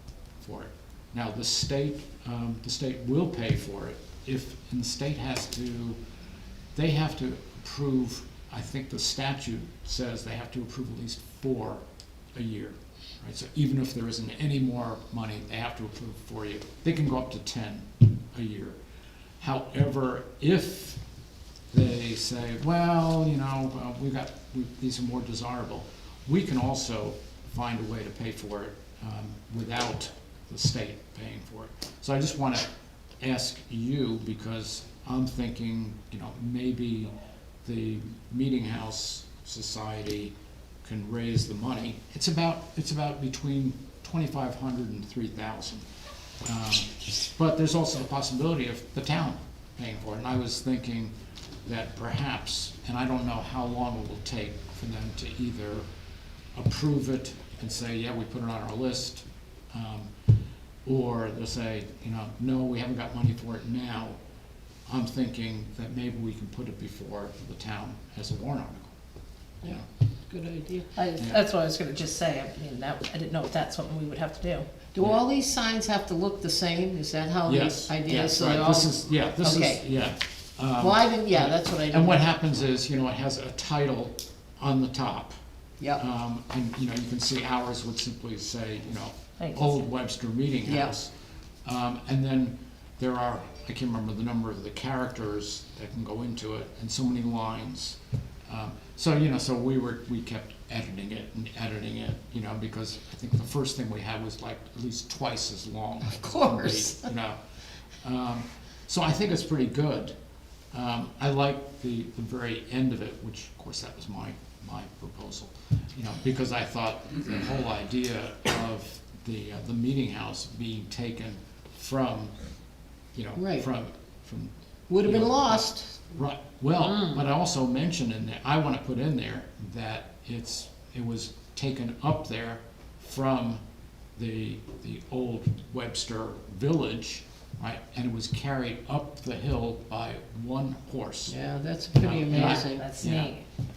for it. Now, the state, um, the state will pay for it if, and the state has to, they have to approve, I think the statute says they have to approve at least four a year. Right, so even if there isn't any more money, they have to approve for you. They can go up to ten a year. However, if they say, well, you know, uh, we've got, we- these are more desirable. We can also find a way to pay for it um, without the state paying for it. So I just want to ask you, because I'm thinking, you know, maybe the Meeting House Society can raise the money. It's about, it's about between twenty-five hundred and three thousand. Um, But there's also the possibility of the town paying for it, and I was thinking that perhaps, and I don't know how long it will take for them to either approve it and say, yeah, we put it on our list, um, or they'll say, you know, no, we haven't got money for it now. I'm thinking that maybe we can put it before the town as a warrant article. Yeah, good idea. I, that's what I was gonna just say, I mean, that, I didn't know if that's something we would have to do. Do all these signs have to look the same? Is that how Yes, the idea yes, is? So they right, all, this is, yeah, this is, Okay. yeah. Um, well, I didn't, yeah, that's what I did. And what happens is, you know, it has a title on the top. Yep, Um, and, you know, you can see ours would simply say, you know, Thank you. Old Webster Meeting Yeah. House. Um, and then there are, I can't remember the number of the characters that can go into it, and so many lines. Um, so, you know, so we were, we kept editing it and editing it, you know, because I think the first thing we had was like at least twice as long. Of course. You know, um, so I think it's pretty good. Um, I like the, the very end of it, which of course that was my, my proposal, you know, because I thought the whole idea of the, uh, the meeting house being taken from, you know, Right. from, from. would have you been know, lost. Right, well, but I also mentioned in there, I wanna put in there that it's, it was taken up there from the, the old Webster Village, right? And it was carried up the hill by one horse. Yeah, that's pretty Yeah. amazing. That's Yeah. neat.